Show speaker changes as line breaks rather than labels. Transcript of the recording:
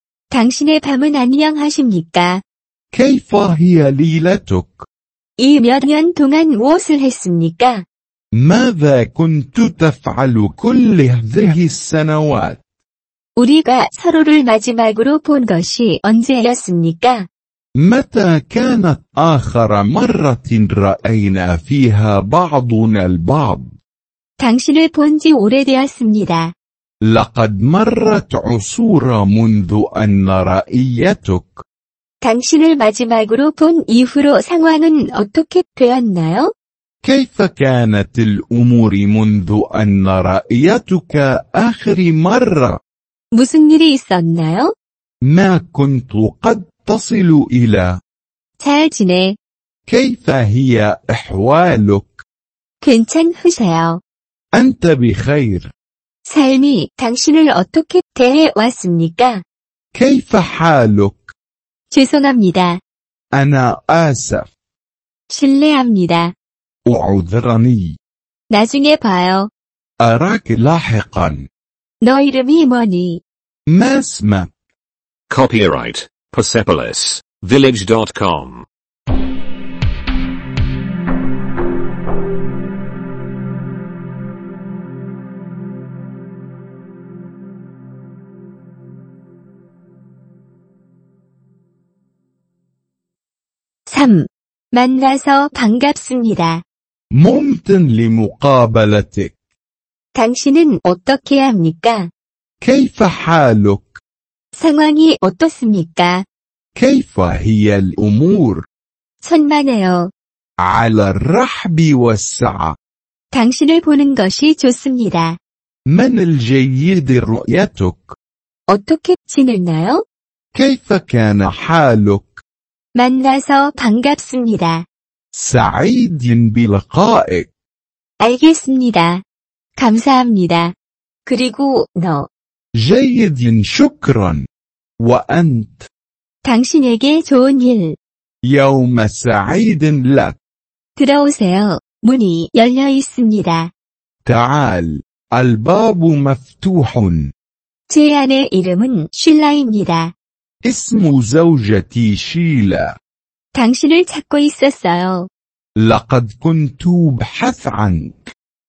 당신의 밤은 안녕하십니까?
كيف هي ليلتك
이 몇 년 동안 무엇을 했습니까?
ماذا كنت تفعل كل هذه السنوات؟
우리가 서로를 마지막으로 본 것이 언제였습니까?
متى كانت آخر مرة رأينا فيها بعضنا البعض؟
당신을 본 지 오래되었습니다.
لقد مرت عصور منذ أن رأيتك.
당신을 마지막으로 본 이후로 상황은 어떻게 되었나요?
كيف كانت الأمور منذ أن رأيتك آخر مرة؟
무슨 일이 있었나요?
ما كنت قد تصل إلى
잘 지내.
كيف هي أحوالك؟
괜찮으세요.
أنت بخير
삶이 당신을 어떻게 대해왔습니까?
كيف حالك؟
죄송합니다.
أنا آسف
실례합니다.
أعذرني
나중에 봐요.
أراك لاحقا
너 이름이 뭐니?
ما اسمك؟
Copyright Persepolis Village.com.
삼 만나서 반갑습니다.
ممتن لمقابلتك
당신은 어떻게 합니까?
كيف حالك؟
상황이 어떻습니까?
كيف هي الأمور؟
천만에요.
على الرحب والسعة
당신을 보는 것이 좋습니다.
من الجيد رؤيتك؟
어떻게 지냈나요?
كيف كان حالك؟
만나서 반갑습니다.
سعيد بلقائك
알겠습니다. 감사합니다. 그리고 너,
جيد شكرا وأنت
당신에게 좋은 일.
يوم سعيد لك
들어오세요. 문이 열려 있습니다.
تعال الباب مفتوح
제 아내 이름은 쉴라입니다.
اسم زوجتي شيلا
당신을 찾고 있었어요.
لقد كنت أبحث عنك